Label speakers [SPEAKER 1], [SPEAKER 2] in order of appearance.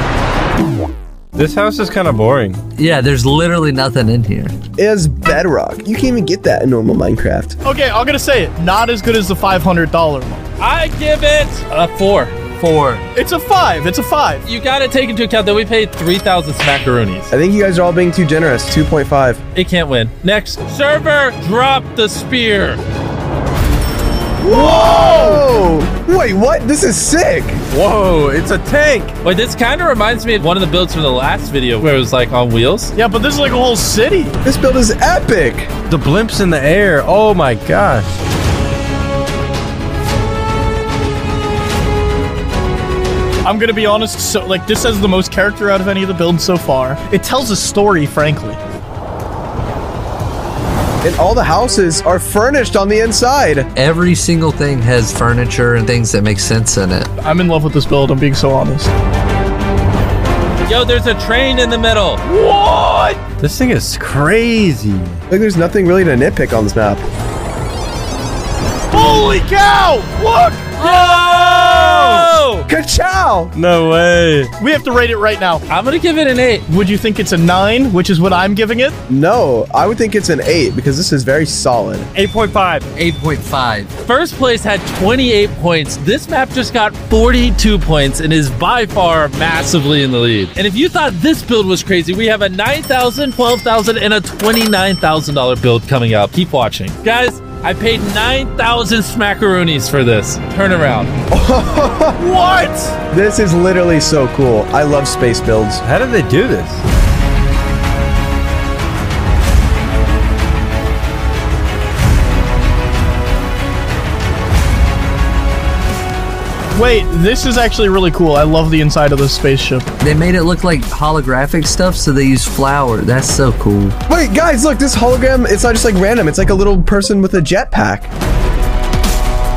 [SPEAKER 1] This house is kind of boring.
[SPEAKER 2] Yeah, there's literally nothing in here.
[SPEAKER 3] It has bedrock. You can't even get that in normal Minecraft.
[SPEAKER 4] Okay, I'm gonna say it. Not as good as the $500 one.
[SPEAKER 5] I give it a four.
[SPEAKER 2] Four.
[SPEAKER 4] It's a five. It's a five.
[SPEAKER 5] You gotta take into account that we paid 3,000 smackaroonies.
[SPEAKER 3] I think you guys are all being too generous. 2.5.
[SPEAKER 5] It can't win. Next, server, drop the spear.
[SPEAKER 3] Whoa! Wait, what? This is sick.
[SPEAKER 1] Whoa, it's a tank.
[SPEAKER 5] Wait, this kind of reminds me of one of the builds from the last video where it was like on wheels.
[SPEAKER 4] Yeah, but this is like a whole city.
[SPEAKER 3] This build is epic.
[SPEAKER 1] The blimp's in the air. Oh my gosh.
[SPEAKER 4] I'm gonna be honest, so like this has the most character out of any of the builds so far. It tells a story, frankly.
[SPEAKER 3] And all the houses are furnished on the inside.
[SPEAKER 2] Every single thing has furniture and things that make sense in it.
[SPEAKER 4] I'm in love with this build, I'm being so honest.
[SPEAKER 5] Yo, there's a train in the middle.
[SPEAKER 4] What?
[SPEAKER 1] This thing is crazy.
[SPEAKER 3] Like there's nothing really to nitpick on this map.
[SPEAKER 4] Holy cow! Look!
[SPEAKER 5] Oh!
[SPEAKER 3] Ka-chow!
[SPEAKER 1] No way.
[SPEAKER 4] We have to rate it right now.
[SPEAKER 5] I'm gonna give it an eight.
[SPEAKER 4] Would you think it's a nine, which is what I'm giving it?
[SPEAKER 3] No, I would think it's an eight because this is very solid.
[SPEAKER 1] 8.5.
[SPEAKER 2] 8.5.
[SPEAKER 5] First place had 28 points. This map just got 42 points and is by far massively in the lead. And if you thought this build was crazy, we have a 9,000, 12,000, and a $29,000 build coming up. Keep watching. Guys, I paid 9,000 smackaroonies for this. Turn around.
[SPEAKER 4] What?
[SPEAKER 3] This is literally so cool. I love space builds.
[SPEAKER 1] How did they do this?
[SPEAKER 4] Wait, this is actually really cool. I love the inside of this spaceship.
[SPEAKER 2] They made it look like holographic stuff, so they used flour. That's so cool.
[SPEAKER 3] Wait, guys, look, this hologram, it's not just like random. It's like a little person with a jetpack.